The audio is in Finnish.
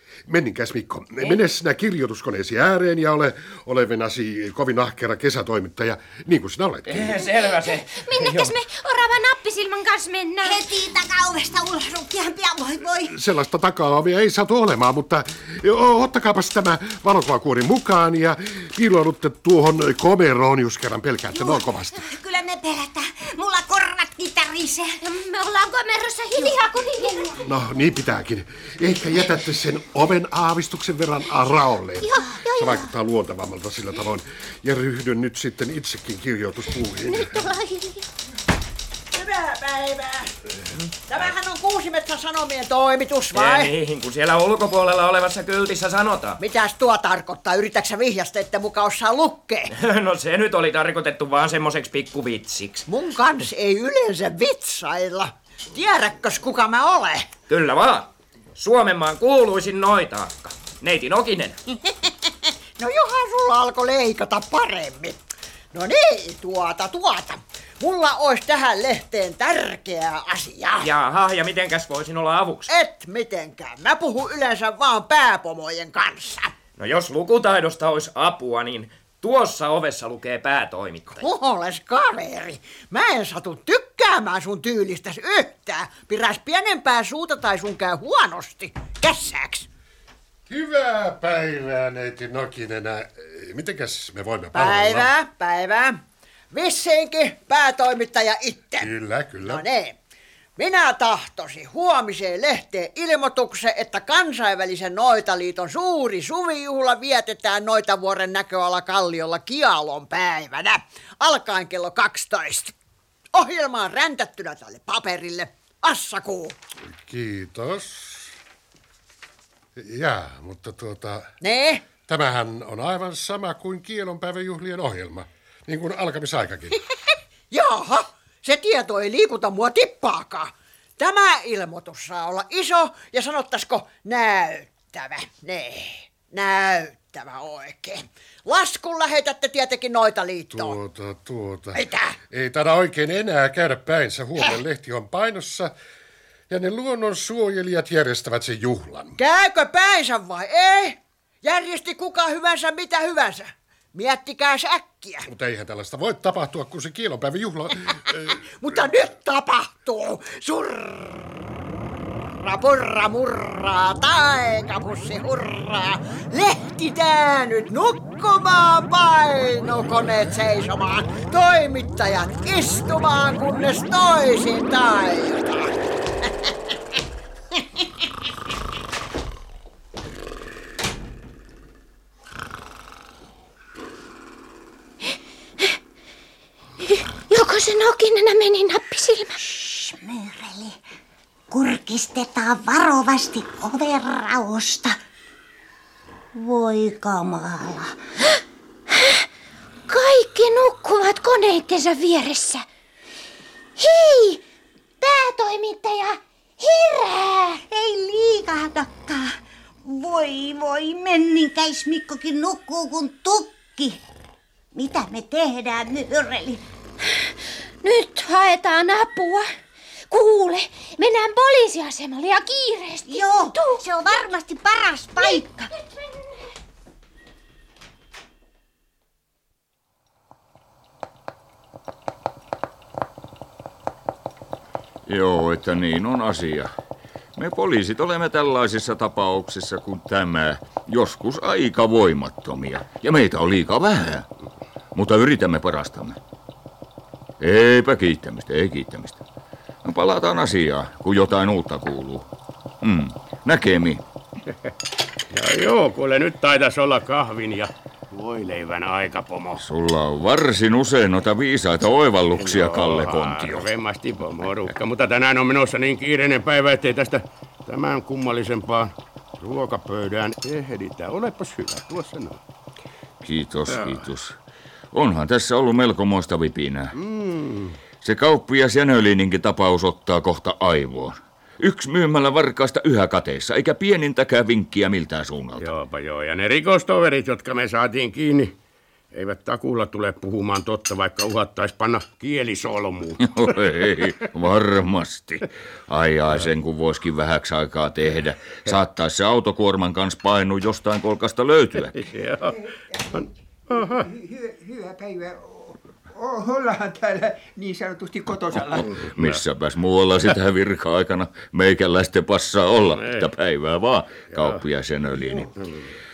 Menninkäs Mikko, mene sinä kirjoituskoneesi ääreen ja ole olevinasi kovin ahkera kesätoimittaja, niin kuin sinä oletkin. Eh, Selvä se. Minnekäs me orava nappisilman kanssa mennään? Heti takauvesta ulos rukeampia, voi voi. Sellaista takaovia ei saatu olemaan, mutta o, ottakaapas tämä valokuvakuori mukaan ja piiloudutte tuohon komeroon, jos kerran pelkäätte noin kovasti. Kyllä me pelätään. Mulla korvat kitarisee. Me ollaan komerossa hiljaa kuin hiljaa. No, niin pitääkin. Ehkä jätätte sen oven aavistuksen verran raolle. Joo, joo, Se joo. vaikuttaa luontevammalta sillä tavoin. Ja ryhdyn nyt sitten itsekin kirjoituspuuhiin. Nyt ollaan hiljaa. Hyvää päivää. Tämähän on Kuusimetsän Sanomien toimitus, vai? Ja niin, kun siellä ulkopuolella olevassa kyltissä sanotaan. Mitäs tuo tarkoittaa? Yritäksä vihjasta, että muka osaa lukkea? No se nyt oli tarkoitettu vaan semmoiseksi pikkuvitsiksi. Mun kans ei yleensä vitsailla. Tiedäkös kuka mä olen? Kyllä vaan. Suomenmaan kuuluisin noitaakka. Neiti Nokinen. No johan sulla alkoi leikata paremmin. No niin, tuota, tuota. Mulla olisi tähän lehteen tärkeää asiaa. Jaha, ja mitenkäs voisin olla avuksi? Et mitenkään. Mä puhun yleensä vaan pääpomojen kanssa. No jos lukutaidosta olisi apua, niin tuossa ovessa lukee päätoimittaja. Oles kaveri. Mä en satu tykkäämään sun tyylistäs yhtään. Piräs pienempää suuta tai sun käy huonosti. Kässääks? Hyvää päivää, neiti Nokinenä. Mitenkäs me voimme palvella? Päivää, päivää. Vissiinkin päätoimittaja itse. Kyllä, kyllä. No niin. Minä tahtosi huomiseen lehteen ilmoituksen, että kansainvälisen Noitaliiton suuri suvijuhla vietetään Noitavuoren näköala Kalliolla Kialon päivänä, alkaen kello 12. Ohjelma on räntättynä tälle paperille. Assakuu. Kiitos. Jaa, mutta tuota... Ne? Tämähän on aivan sama kuin kielonpäiväjuhlien ohjelma. Niin kuin alkamisaikakin. Jaha, se tieto ei liikuta mua tippaakaan. Tämä ilmoitus saa olla iso ja sanottaisiko näyttävä. Ne, näyttävä oikein. Laskun lähetätte tietenkin noita liittoon. Tuota, tuota. Mitä? Ei taida oikein enää käydä päinsä. Huomen lehti on painossa ja ne luonnonsuojelijat järjestävät sen juhlan. Käykö päinsä vai ei? Järjesti kuka hyvänsä mitä hyvänsä. Miettikää äkkiä. Mutta eihän tällaista voi tapahtua, kun se kielonpäivän juhla... Mutta nyt tapahtuu! Surra, purra, murraa, taikapussi, hurraa. Lehti nyt nukkumaan, painokoneet seisomaan, toimittajat istumaan, kunnes toisin taitaa. Joko se nokinenä meni nappisilmä? Myyreli, kurkistetaan varovasti oven raosta. Voi kamala. Kaikki nukkuvat koneittensa vieressä. Hei, päätoimittaja, herää! Ei liikahdakaan. Voi voi, menninkäis Mikkokin nukkuu kuin tukki. Mitä me tehdään, Myyreli? Nyt haetaan apua. Kuule, mennään poliisiasemalle ja kiireesti. Niin. Joo, Tuu. se on varmasti paras paikka. Nyt, nyt Joo, että niin on asia. Me poliisit olemme tällaisissa tapauksissa kuin tämä joskus aika voimattomia. Ja meitä on liikaa vähän. Mutta yritämme parastamme. Eipä kiittämistä, ei kiittämistä. No palataan asiaan, kun jotain uutta kuuluu. Mm, näkemi. Ja joo, kuule nyt taitas olla kahvin ja voileivän aika, pomo. Sulla on varsin usein noita viisaita oivalluksia, no, Kalle Kontio. Vemmasti, pomo, ruukka. Mutta tänään on menossa niin kiireinen päivä, ettei tästä tämän kummallisempaa ruokapöydään ehditä. Olepas hyvä, tuossa noin. Kiitos, Joo. kiitos. Onhan tässä ollut melkomoista vipinää. Mm. Se kauppias Jänölininkin tapaus ottaa kohta aivoon. Yksi myymällä varkaista yhä kateissa, eikä pienintäkään vinkkiä miltään suunnalta. Joopa joo, ja ne rikostoverit, jotka me saatiin kiinni, eivät takuulla tule puhumaan totta, vaikka uhattaisi panna kielisolmuun. Joo, ei, varmasti. Ai ai, sen kun voisikin vähäksi aikaa tehdä. Saattaisi se autokuorman kanssa painu jostain kolkasta löytyä. Joo. Aha. Hy- hyvää päivää. O- ollaan täällä niin sanotusti kotosalla. Oho, missäpäs muualla sitä virka-aikana meikäläisten passaa olla. Tätä päivää vaan, kauppiaisen öljini.